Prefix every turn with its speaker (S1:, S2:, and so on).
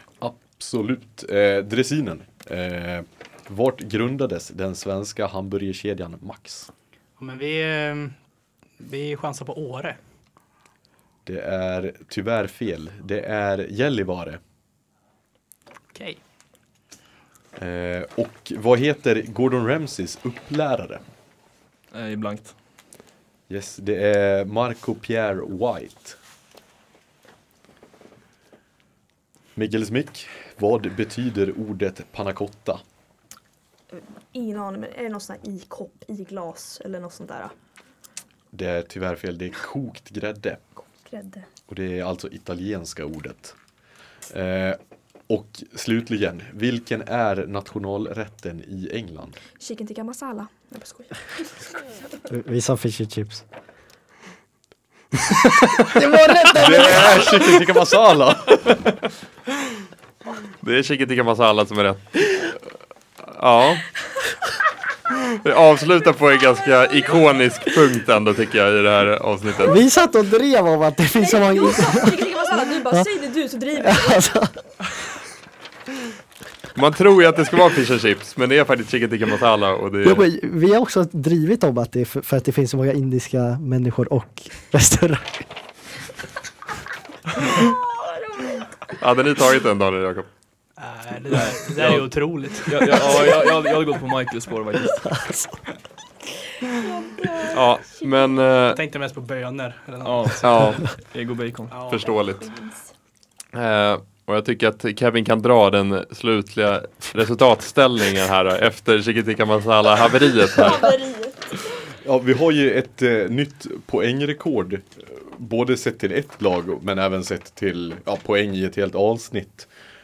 S1: Absolut. Eh, dressinen. Eh, vart grundades den svenska hamburgerkedjan Max?
S2: Ja, Men vi, eh, vi chansar på Åre.
S1: Det är tyvärr fel. Det är Gällivare.
S2: Okej.
S1: Eh, och vad heter Gordon Ramsays upplärare?
S3: Nej, blankt.
S1: Yes, det är Marco Pierre White. Mikael Smick, vad betyder ordet panna cotta?
S4: Ingen aning, men är det något sånt här i kopp, i glas eller något sånt där?
S1: Det är tyvärr fel, det är kokt grädde.
S4: Grädde.
S1: Och det är alltså italienska ordet. Eh, och slutligen, vilken är nationalrätten i England?
S4: Chicken tikka masala. Jag bara skojar.
S5: Vi sa fish and chips.
S1: Det är chicken tikka masala!
S6: Det är chicken tikka masala som är rätt. Ja. Vi avslutar på en ganska ikonisk punkt ändå tycker jag i det här avsnittet.
S5: Vi satt och drev om att det finns så många...
S4: Jag sa chicken tikka masala, du bara säg det du så driver jag.
S5: Alltså,
S6: Man tror ju att det ska vara fish and chips men det är faktiskt chicken tikka masala och det är...
S5: vi har också drivit om att det är för, för att det finns så många indiska människor och restauranger.
S6: Hade ni tagit den Daniel Jakob?
S2: Äh, det där, det där är ju otroligt.
S3: Jag, jag, ja, jag, jag, jag hade gått på Michaels spår faktiskt.
S6: Ja, men... eh,
S2: Jag tänkte mest på bönor. Eller något.
S3: Ja,
S6: ja,
S3: ego bacon.
S2: Ja.
S6: förståeligt. Eh, och jag tycker att Kevin kan dra den slutliga resultatställningen här då, efter chicken tikka masala haveriet här.
S4: Haveriet.
S1: Ja, vi har ju ett eh, nytt poängrekord. eh, Både sett till ett lag men även sett till ja, poäng i ett helt avsnitt.